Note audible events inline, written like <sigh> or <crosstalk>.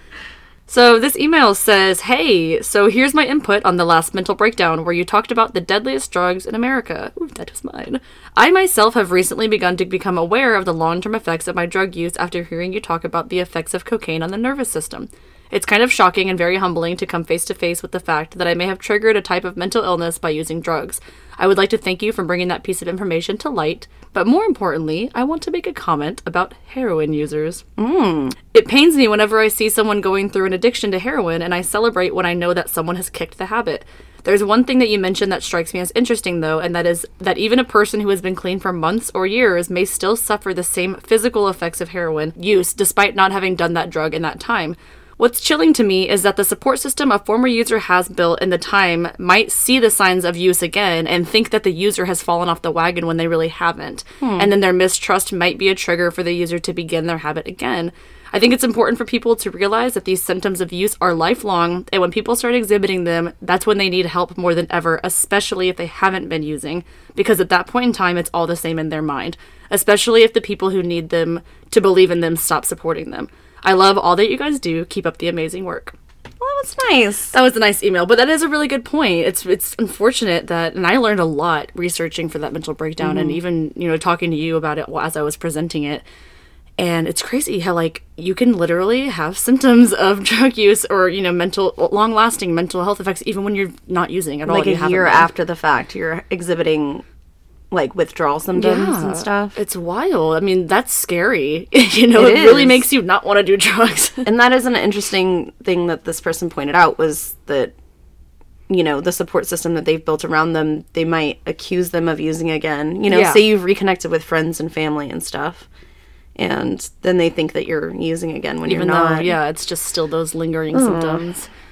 so, this email says Hey, so here's my input on the last mental breakdown where you talked about the deadliest drugs in America. Ooh, that was mine. I myself have recently begun to become aware of the long term effects of my drug use after hearing you talk about the effects of cocaine on the nervous system. It's kind of shocking and very humbling to come face to face with the fact that I may have triggered a type of mental illness by using drugs. I would like to thank you for bringing that piece of information to light, but more importantly, I want to make a comment about heroin users. Mm. It pains me whenever I see someone going through an addiction to heroin, and I celebrate when I know that someone has kicked the habit. There's one thing that you mentioned that strikes me as interesting, though, and that is that even a person who has been clean for months or years may still suffer the same physical effects of heroin use despite not having done that drug in that time. What's chilling to me is that the support system a former user has built in the time might see the signs of use again and think that the user has fallen off the wagon when they really haven't. Hmm. And then their mistrust might be a trigger for the user to begin their habit again. I think it's important for people to realize that these symptoms of use are lifelong, and when people start exhibiting them, that's when they need help more than ever, especially if they haven't been using, because at that point in time, it's all the same in their mind, especially if the people who need them to believe in them stop supporting them. I love all that you guys do. Keep up the amazing work. Well, that was nice. That was a nice email, but that is a really good point. It's it's unfortunate that, and I learned a lot researching for that mental breakdown, and mm-hmm. even you know talking to you about it as I was presenting it. And it's crazy how like you can literally have symptoms <laughs> of drug use or you know mental long lasting mental health effects even when you're not using at all. Like a you year after the fact, you're exhibiting like withdrawal symptoms Yeah, and stuff. It's wild. I mean, that's scary. <laughs> you know, It it, really makes you not want to do drugs. <laughs> and that is an interesting thing that this person pointed out was that you know the support system that they've built around them they might accuse them of using again you know Yeah. say you've reconnected with friends and family and stuff and then they think that you're using again when even you're though not yeah it's just still those lingering mm. symptoms